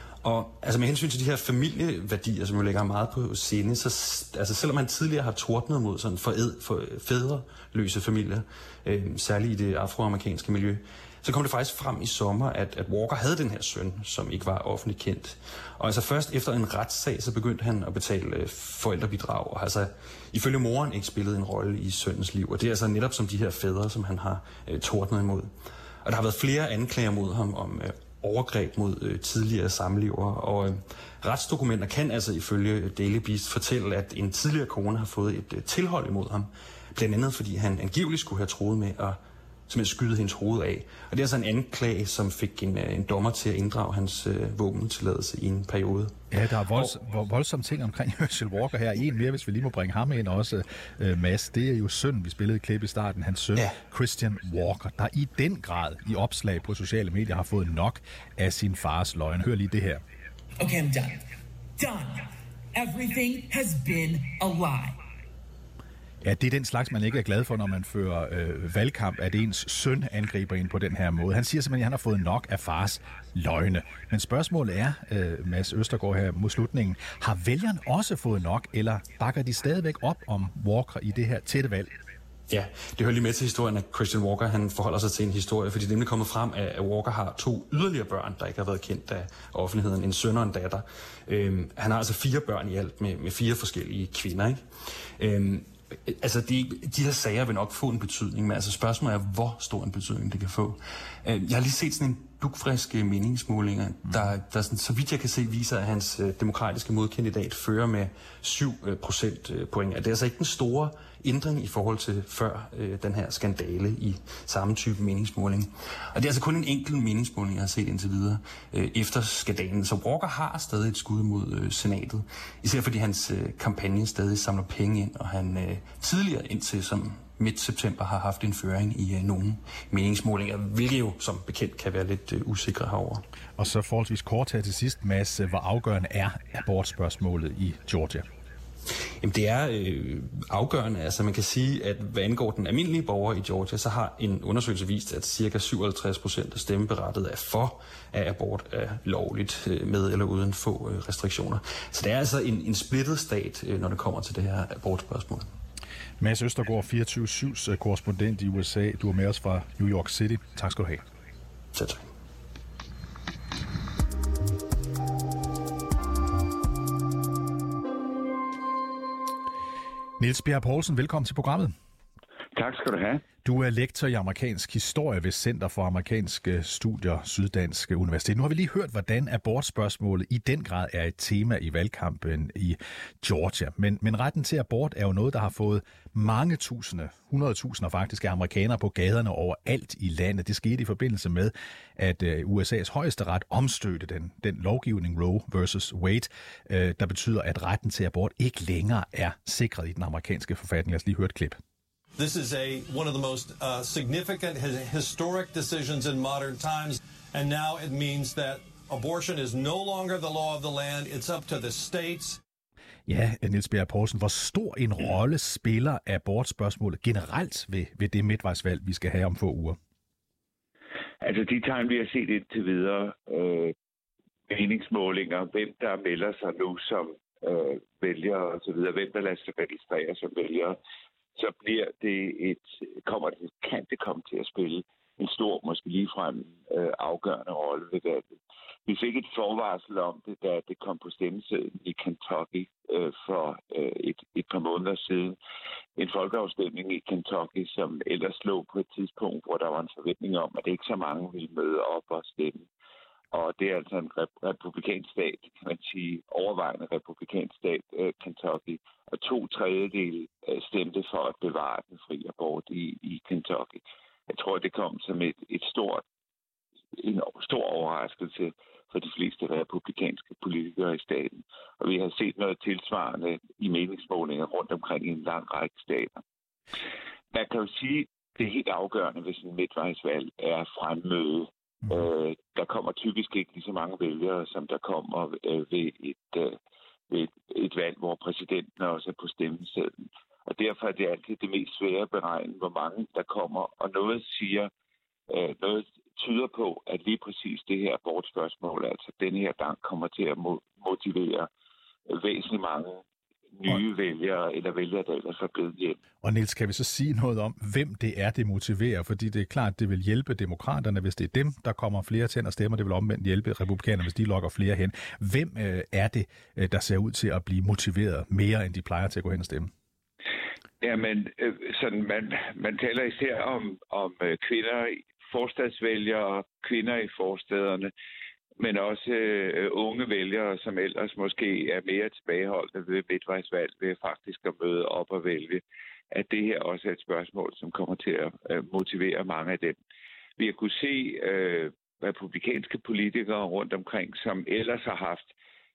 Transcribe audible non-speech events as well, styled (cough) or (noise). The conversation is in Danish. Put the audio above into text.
Og altså med hensyn til de her familieværdier, som jo lægger meget på scene, så altså selvom han tidligere har tordnet mod sådan foræd, for fædreløse familier, øh, særligt i det afroamerikanske miljø, så kom det faktisk frem i sommer, at, at Walker havde den her søn, som ikke var offentligt kendt. Og altså først efter en retssag, så begyndte han at betale øh, forældrebidrag, og altså ifølge moren ikke spillet en rolle i sønnens liv. Og det er altså netop som de her fædre, som han har øh, tordnet imod. Og der har været flere anklager mod ham om øh, overgreb mod øh, tidligere samlever, og øh, retsdokumenter kan altså ifølge Daily Beast fortælle, at en tidligere kone har fået et øh, tilhold imod ham, blandt andet fordi han angiveligt skulle have troet med at simpelthen skyde hendes hoved af. Og det er altså en anklage, som fik en, øh, en dommer til at inddrage hans øh, våbentilladelse i en periode. Ja, der er volds, og, voldsomme ting omkring (laughs) Herschel Walker her. En mere, hvis vi lige må bringe ham ind også, øh, Mads. Det er jo søn, vi spillede et klip i starten. Hans søn, ja. Christian Walker, der i den grad i opslag på sociale medier har fået nok af sin fars løgn. Hør lige det her. Okay, I'm done. Done. Everything has been a lie. Ja, det er den slags, man ikke er glad for, når man fører øh, valgkamp, at ens søn angriber ind på den her måde. Han siger simpelthen, at han har fået nok af fars løgne. Men spørgsmålet er, øh, Mads Østergaard her mod slutningen, har vælgerne også fået nok, eller bakker de stadigvæk op om Walker i det her tætte valg? Ja, det hører lige med til historien, at Christian Walker han forholder sig til en historie, fordi det er nemlig kommet frem, at Walker har to yderligere børn, der ikke har været kendt af offentligheden, en søn og en datter. Øhm, han har altså fire børn i alt med, med fire forskellige kvinder. Ikke? Øhm, altså de, de her sager vil nok få en betydning, men altså spørgsmålet er, hvor stor en betydning det kan få. Øh, jeg har lige set sådan en dugfriske meningsmålinger, der, der sådan, så vidt jeg kan se, viser, at hans øh, demokratiske modkandidat fører med 7 øh, procent øh, point. Det er altså ikke den store ændring i forhold til før øh, den her skandale i samme type meningsmåling. Og det er altså kun en enkelt meningsmåling, jeg har set indtil videre øh, efter skandalen. Så Walker har stadig et skud mod øh, senatet, især fordi hans øh, kampagne stadig samler penge ind, og han øh, tidligere indtil som midt september har haft en føring i øh, nogle meningsmålinger, hvilket jo som bekendt kan være lidt øh, usikre herover. Og så forholdsvis kort her til sidst, Mads, hvor afgørende er abortspørgsmålet i Georgia? Jamen det er øh, afgørende. Altså man kan sige, at hvad angår den almindelige borger i Georgia, så har en undersøgelse vist, at ca. 57 procent af stemmeberettet er for, at abort er lovligt øh, med eller uden få øh, restriktioner. Så det er altså en, en splittet stat, øh, når det kommer til det her abortspørgsmål. Mads Østergaard, 24-7's korrespondent i USA. Du er med os fra New York City. Tak skal du have. Tak. Niels Bjerg Poulsen, velkommen til programmet. Tak skal du have. Du er lektor i amerikansk historie ved Center for Amerikanske Studier Syddansk Universitet. Nu har vi lige hørt, hvordan abortspørgsmålet i den grad er et tema i valgkampen i Georgia. Men, men retten til abort er jo noget, der har fået mange tusinde, hundredtusinder faktisk af amerikanere på gaderne overalt i landet. Det skete i forbindelse med, at øh, USA's højeste ret omstødte den, den lovgivning Roe versus Wade, øh, der betyder, at retten til abort ikke længere er sikret i den amerikanske forfatning. Lad os lige høre et klip. This is a one of the most uh, significant historic decisions in modern times, and now it means that abortion is no longer the law of the land. It's up to the states. Ja, Niels Bjerg Poulsen, hvor stor en rolle spiller abortspørgsmålet generelt ved, ved det midtvejsvalg, vi skal have om få uger? Altså de tegn, vi har set indtil videre, øh, meningsmålinger, hvem der melder sig nu som øh, vælger og så videre, hvem der lader sig registrere som vælger, så bliver det et, kommer det, kan det komme til at spille en stor, måske ligefrem øh, afgørende rolle ved valget. Vi fik et forvarsel om det, da det kom på stemmesedlen i Kentucky øh, for øh, et, et par måneder siden. En folkeafstemning i Kentucky, som ellers lå på et tidspunkt, hvor der var en forventning om, at ikke så mange ville møde op og stemme. Og det er altså en rep- republikansk stat, kan man sige, overvejende republikansk stat, øh, Kentucky. Og to tredjedel øh, stemte for at bevare den fri abort i, i Kentucky. Jeg tror, det kom som et, et stort, en stor overraskelse for de fleste republikanske politikere i staten. Og vi har set noget tilsvarende i meningsmålinger rundt omkring i en lang række stater. Man kan jo sige, at det helt afgørende ved sådan en midtvejsvalg er fremmøde Mm. Øh, der kommer typisk ikke lige så mange vælgere, som der kommer øh, ved, et, øh, ved et, et valg, hvor præsidenten også er på stemmesedlen. Og derfor er det altid det mest svære at beregne, hvor mange der kommer. Og noget siger, øh, noget tyder på, at lige præcis det her abortspørgsmål, altså den her gang, kommer til at motivere øh, væsentligt mange nye og, vælgere, eller vælgere, der ellers er blevet hjem. Og Niels, kan vi så sige noget om, hvem det er, det motiverer? Fordi det er klart, det vil hjælpe demokraterne, hvis det er dem, der kommer flere til at stemme, det vil omvendt hjælpe republikanerne, hvis de lokker flere hen. Hvem øh, er det, øh, der ser ud til at blive motiveret mere, end de plejer til at gå hen og stemme? Jamen, øh, sådan, man, man taler især om, om øh, kvinder, forstadsvælgere, kvinder i forstederne men også øh, unge vælgere, som ellers måske er mere tilbageholdte ved midtvejsvalg, ved faktisk at møde op og vælge, at det her også er et spørgsmål, som kommer til at øh, motivere mange af dem. Vi har kunne se øh, republikanske politikere rundt omkring, som ellers har haft